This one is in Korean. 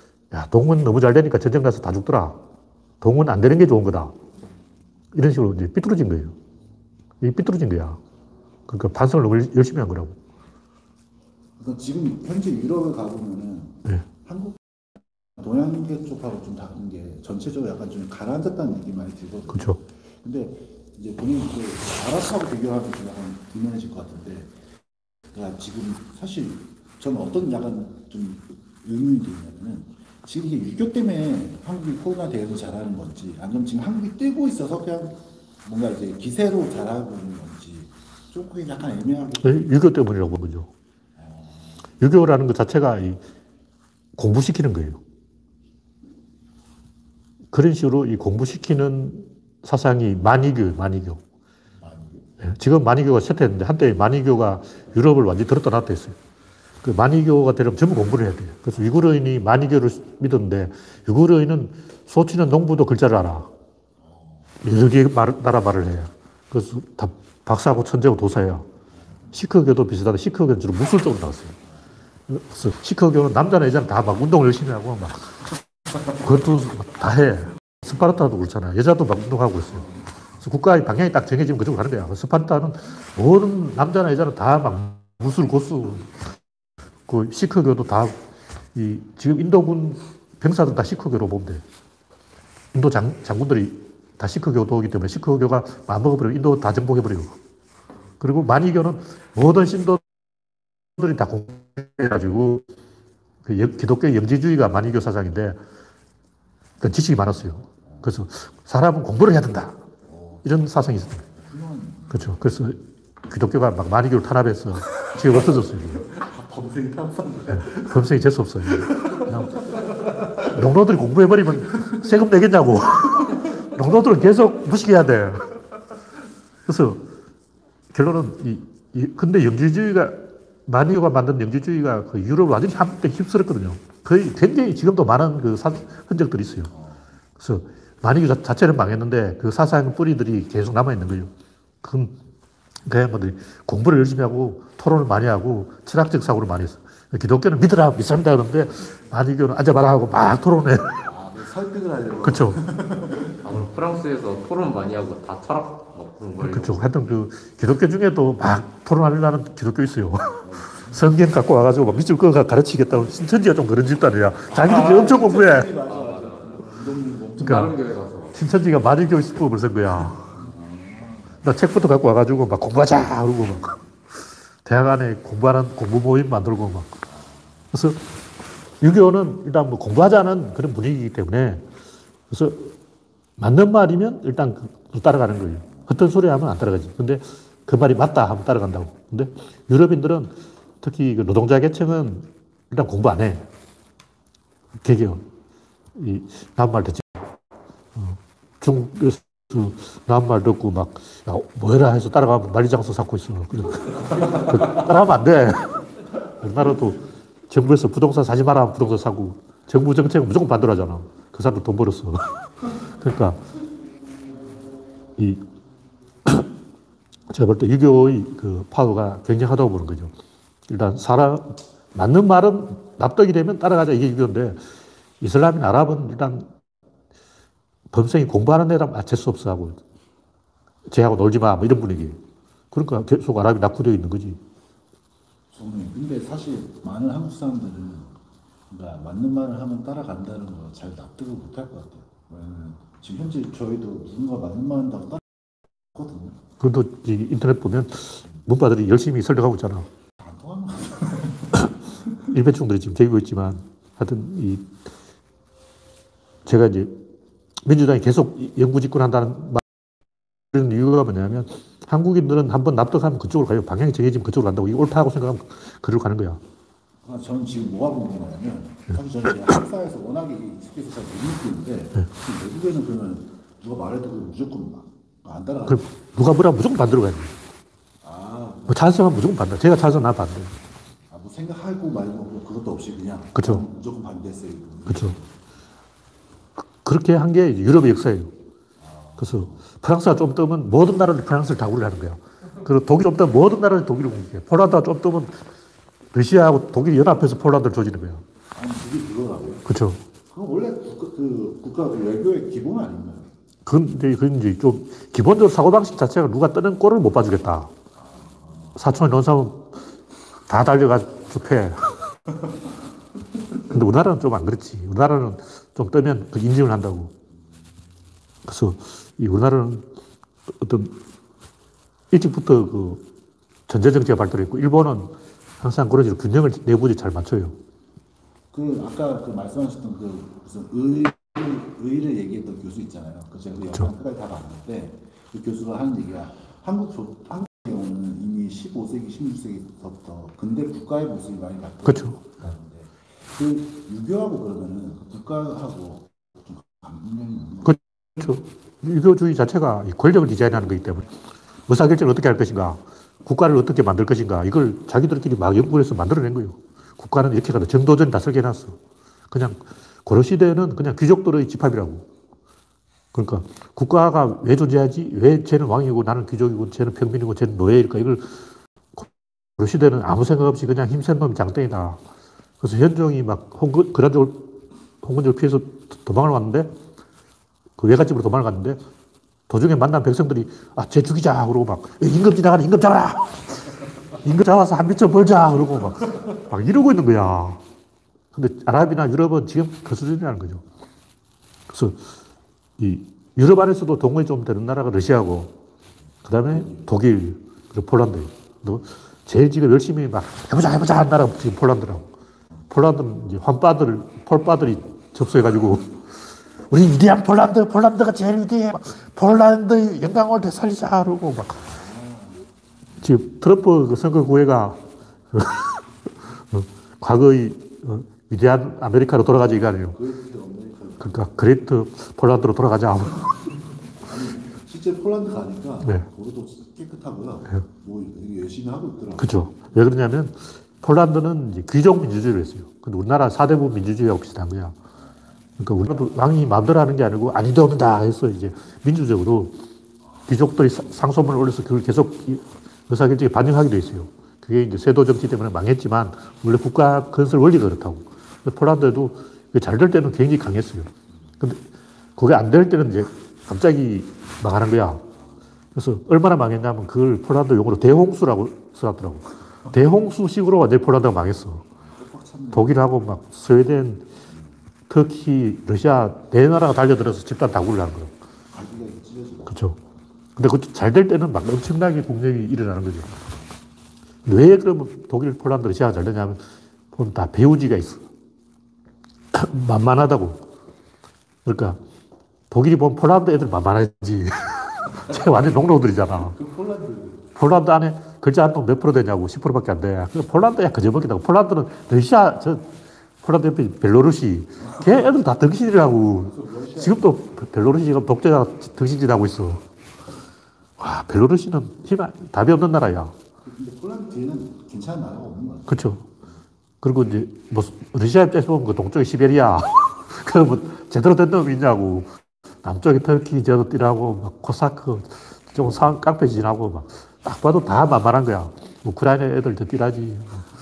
야, 동은 너무 잘 되니까 전쟁 가서 다 죽더라. 동은 안 되는 게 좋은 거다. 이런 식으로 이제 삐뚤어진 거예요. 이 삐뚤어진 거야. 그러니까 반성을 너무 열심히 한 거라고. 그러니까 지금 현재 유럽을 가보면은 네. 한국 동양계 쪽하고 좀 다른 게 전체적으로 약간 좀 가라앉았다는 느낌이 많이 들거든요. 그렇죠. 근데 이제 본인이 또 아랍하고 비교하면 좀 약간 불만해질 것 같은데, 그러니까 지금 사실 저는 어떤 약간 좀 의문이 들냐면은 지금 이게 유교 때문에 한국이 코로나 대응을 잘하는 건지, 아니면 지금 한국이 뜨고 있어서 그냥 뭔가 이제 기세로 잘하고 있는 건지, 좀 그게 약간 애매하고. 네, 유교 때문이라고 본 거죠. 유교라는 것 자체가 이 공부시키는 거예요. 그런 식으로 이 공부시키는 사상이 만이교, 만이교. 예, 지금 만이교가 쇠퇴했는데 한때 만이교가 유럽을 완전히 들었다 놨다 했어요. 그 만이교가 되려면 전부 공부를 해야 돼요. 그래서 유구르인이 만이교를 믿었는데 유구르인은 소치는 농부도 글자를 알아. 개 말, 나라 말을 해요. 그래서 다 박사고 천재고 도사예요. 시크교도 비슷하다. 시크교는 주로 무술 쪽으로 나왔어요. 그래서 시크교는 남자나 여자는 다막 운동을 열심히 하고 막 그것도 다 해. 스파르타도 그렇잖아. 여자도 막 운동하고 있어요. 그래서 국가의 방향이 딱 정해지면 그쪽으로 가는 거야. 스파르타는 모든 남자나 여자는 다막 무술 고수. 그 시크교도 다, 이, 지금 인도군 병사들 다 시크교로 보면 돼. 인도 장, 장군들이 다 시크교도이기 때문에 시크교가 마먹어버리고 인도 다 정복해버리고. 그리고 만이교는 모든 신도들이 다 공부해가지고 그 여- 기독교 영지주의가 만이교 사상인데 그 지식이 많았어요. 그래서 사람은 공부를 해야 된다. 이런 사상이 있었던 거예요. 그렇죠. 그래서 기독교가 막 만이교를 탄압해서 지금 없어졌어요. 범생이 탐산. 예, 검색이 재수 없어요. 그냥 농노들이 공부해버리면 세금 내겠냐고. 농노들은 계속 무식해야 돼. 그래서 결론은 이, 이 근데 영지주의가 마니오가 만든 영지주의가 그 유럽을 완전히 한때 휩쓸었거든요. 거의 굉장히 지금도 많은 그 사- 흔적들이 있어요. 그래서 마니오 자- 자체는 망했는데 그 사상 뿌리들이 계속 남아 있는 거예요. 그건 그냥 뭐 공부를 열심히 하고 토론을 많이 하고 철학적 사고를 많이 했어. 기독교는 믿으라, 믿습니다. 그러는데 마니교는 앉아봐라 하고 막 토론해. 아, 뭐 설득을 하려고. 그쵸. 아무래도 프랑스에서 토론 많이 하고 다 철학 막 그런 걸 그쵸. 하여튼 그 기독교 중에도 막 토론하려는 기독교 있어요. 성경 갖고 와가지고 막 밑줄 그어 가르치겠다고 신천지가 좀 그런 집단이야. 자기들이 엄청 공부해. 그러니까 다른 교회 가서 신천지가 마니교 수법을 쓴 거야. 나 책부터 갖고 와가지고 막 공부하자 그러고 막 대학 안에 공부하는 공부 모임 만들고 막 그래서 유교는 일단 뭐 공부하자는 그런 분위기이기 때문에 그래서 맞는 말이면 일단 그 따라가는 거예요. 어떤 소리 하면 안 따라가지. 근데 그 말이 맞다 하면 따라간다고. 근데 유럽인들은 특히 그 노동자 계층은 일단 공부 안 해. 개개요. 이, 남말 듣지 중국에서 남말 듣고 막, 야, 뭐해라 해서 따라가면 만리장성 쌓고 있어. 그래. 그 따라가면 안 돼. 우리나라도 정부에서 부동산 사지 마라 하면 부동산 사고, 정부 정책은 무조건 반대로 하잖아. 그 사람들 돈 벌었어. 그러니까, 이, 제가 볼 때 유교의 그 파워가 굉장하다고 보는 거죠. 일단 사람, 맞는 말은 납득이 되면 따라가자 이게 유교인데, 이슬람이나 아랍은 일단 범생이 공부하는 애랑 맞출 수 없어 하고 쟤하고 놀지 마, 뭐 이런 분위기. 그러니까 계속 아랍이 낙후되어 있는 거지. 근데 사실 많은 한국 사람들은 그러니까 맞는 말을 하면 따라간다는 걸잘 납득을 못할 것 같아요. 왜냐면 지금 현재 저희도 누군가 맞는 말 한다고 따라거든요. 그것도 이 인터넷 보면 문파들이 열심히 설득하고 있잖아. 안 통하는. 일배충들이 지금 제기고 있지만 하여튼 이 제가 이제 민주당이 계속 영구 집권한다는 말- 그런 이유가 뭐냐면 한국인들은 한번 납득하면 그쪽으로 가요. 방향이 정해지면 그쪽으로 간다고. 이게 옳다고 생각하면 그리로 가는 거야. 그러니까 저는 지금 뭐가 궁금하냐면 사실 저는 제 학사에서 워낙에 익숙해서 잘 못 느끼는데 지금 외국에는 그러면 누가 말해도 무조건 막안 따라가요. 그럼 누가 뭐라 무조건 반대로 가야 돼. 아, 뭐 찬성하면 무조건 반대. 제가 찬성, 나 반대. 아, 뭐 생각하고 말고 그것도 없이 그냥 그쵸. 그냥 무조건 반대했어요. 그렇죠. 그- 그렇게 한 게 유럽의 역사예요. 그래서 프랑스가 좀 뜨면 모든 나라를 프랑스를 다 우리를 하는 거야. 그리고 독일 좀 뜨면 모든 나라를 독일을 공격해. 폴란드가 좀 뜨면 러시아하고 독일이 연합해서 폴란드를 조지는 거야. 아니 그게 그거라고요. 그렇죠. 그건 원래 국가, 그 국가 그 외교의 기본 아닌가요? 근데 그건 이제 좀 기본적으로 사고방식 자체가 누가 뜨는 골을 못 봐주겠다. 넣은 사람은 다 달려가지고 패. 근데 우리나라는 좀 안 그렇지. 우리나라는 좀 뜨면 그 인증을 한다고. 그래서 이 우리나라는 어떤 일찍부터 그 전제 정치가 발달했고 일본은 항상 그런 식으로 균형을 내부에 잘 맞춰요. 그 아까 그 말씀하셨던 그 무슨 의 의를 얘기했던 교수 있잖아요. 그 제가 그 영상 끝까지 다 봤는데 그 교수가 하는 얘기가 한국 조, 한국 경우는 이미 15세기, 16세기부터 근대 국가의 모습이 많이 바뀌었는데 그렇죠. 그 유교하고 그러면은 그 국가하고 좀 관련이 있는 그- 그렇죠. 유교주의 자체가 이 권력을 디자인하는 거기 때문에 의사결정을 어떻게 할 것인가, 국가를 어떻게 만들 것인가, 이걸 자기들끼리 막 연구를 해서 만들어낸 거예요. 국가는 이렇게 가다 정도전 다 설계해놨어. 그냥 고려시대는 그냥 귀족들의 집합이라고. 그러니까 국가가 왜 존재하지? 왜 쟤는 왕이고 나는 귀족이고 쟤는 평민이고 쟤는 노예일까? 이걸 고려시대는 아무 생각 없이 그냥 힘센 놈이 장땡이다. 그래서 현종이 막 홍근, 그란족을, 홍근족을 피해서 도망을 왔는데 그 외갓집으로 도망을 갔는데 도중에 만난 백성들이 아, 쟤 죽이자 그러고 막 임금 지나가는 임금 잡아라 임금 잡아서 한 미쳐 벌자 그러고 막, 막 이러고 있는 거야. 근데 아랍이나 유럽은 지금 그 수준이라는 거죠. 그래서 이 유럽 안에서도 동원이 좀 되는 나라가 러시아고 그 다음에 독일 그리고 폴란드. 너 제일 지금 열심히 막 해보자 해보자 한 나라가 지금 폴란드라고. 폴란드는 이제 환빠들 폴빠들이 접수해가지고 우리 위대한 폴란드, 폴란드가 제일 위대해. 막 폴란드 영광을 되살리자. 그러고 막. 지금 트럼프 그 선거 구회가 과거의 어, 위대한 아메리카로 돌아가자 이거 아니에요. 그러니까 그레이트 폴란드로 돌아가자. 실제 폴란드 가니까 네. 도로도 깨끗하고요. 뭐 되게 열심히 하고 있더라고요. 그죠. 왜 그러냐면 폴란드는 귀족 민주주의를 했어요. 근데 우리나라 사대부 민주주의하고 비슷한 거야. 그러니까 우리나라도 왕이 마음대로 하는 게 아니고 아니다 없다 해서 이제 민주적으로 귀족들이 사- 상소문을 올려서 그걸 계속 이 의사결정에 반영하게 돼 있어요. 그게 이제 세도 정치 때문에 망했지만 원래 국가 건설 원리가 그렇다고. 근데 폴란드에도 잘 될 때는 굉장히 강했어요. 근데 그게 안 될 때는 이제 갑자기 망하는 거야. 그래서 얼마나 망했냐면 그걸 폴란드 용어로 대홍수라고 써놨더라고. 대홍수식으로 완전히 폴란드가 망했어. 독일하고 막 스웨덴, 터키, 러시아 네 나라가 달려들어서 집단 다구를 하는 거예요. 그렇죠. 근데 그것도 잘될 때는 막 엄청나게 국력이 일어나는 거죠. 왜 그러면 독일, 폴란드, 러시아가 잘 되냐면 보면 다 배우지가 있어. 만만하다고. 그러니까 독일이 보면 폴란드 애들 만만하지. 쟤 완전 농로들이잖아. 그 폴란드 폴란드 안에 글자 한 통 몇 프로 되냐고 10%밖에 안 돼. 그 폴란드야 그저먹기다고. 폴란드는 러시아 저 폴란드 벨로루시 걔 애들 다 덩신이라고. 지금도 벨로루시가 독재자 덩신짓 하고 있어. 와 벨로루시는 힘 답이 없는 나라야. 근데 폴란드 뒤에는 괜찮은 나라가 없는 것 같아요. 그렇죠. 그리고 이제 뭐 러시아 입장에서 보면 그 동쪽이 시베리아. 그뭐 제대로 된 놈이 있냐고. 남쪽에 터키 저들하고 막 코사크 좀상 깡패 지나고 막 딱 봐도 다 만만한 거야. 우크라이나 애들 더 띠라지.